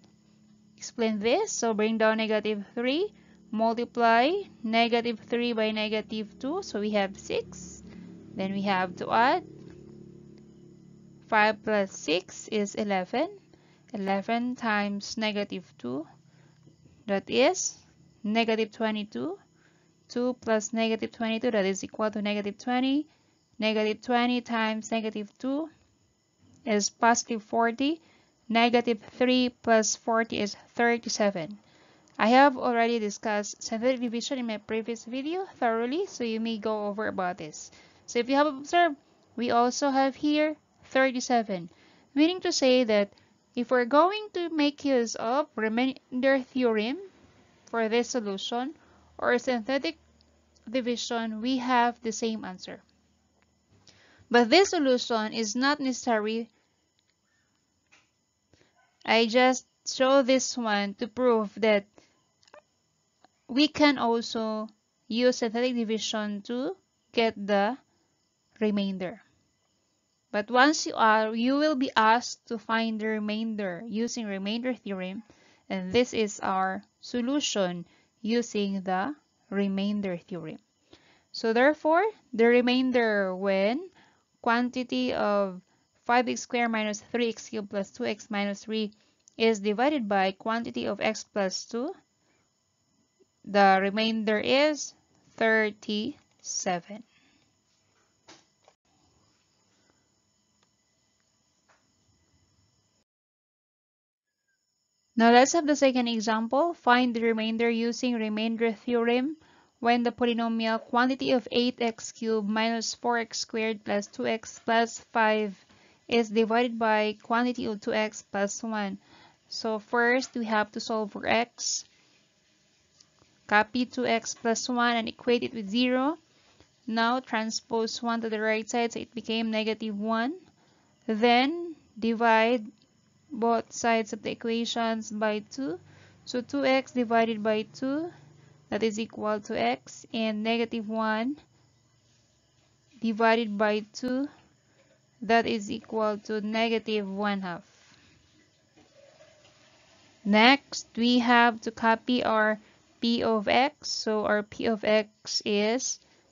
explain this. So, bring down negative 3. Multiply negative 3 by negative 2. So, we have 6. Then we have to add 5 plus 6 is 11. 11 times negative 2. That is negative 22. 2 plus negative 22 that is equal to negative 20. Negative 20 times negative 2 is positive 40. Negative 3 plus 40 is 37. I have already discussed synthetic division in my previous video thoroughly, so you may go over about this. So if you have observed, we also have here 37, meaning to say that if we're going to make use of remainder theorem for this solution or synthetic division, we have the same answer. But this solution is not necessary. I just show this one to prove that we can also use synthetic division to get the remainder. But once you are, you will be asked to find the remainder using remainder theorem. And this is our solution using the remainder theorem. So therefore, the remainder when quantity of 5x squared minus 3x cubed plus 2x minus 3 is divided by quantity of x plus 2, the remainder is 37. Now let's have the second example. Find the remainder using remainder theorem when the polynomial quantity of 8x cubed minus 4x squared plus 2x plus 5 is divided by quantity of 2x plus 1. So first we have to solve for x. Copy 2x plus 1 and equate it with 0. Now transpose 1 to the right side so it became negative 1. Then divide both sides of the equations by 2. So 2x divided by 2 that is equal to x and negative 1 divided by 2 that is equal to negative 1 half. Next, we have to copy our p of x. So our p of x is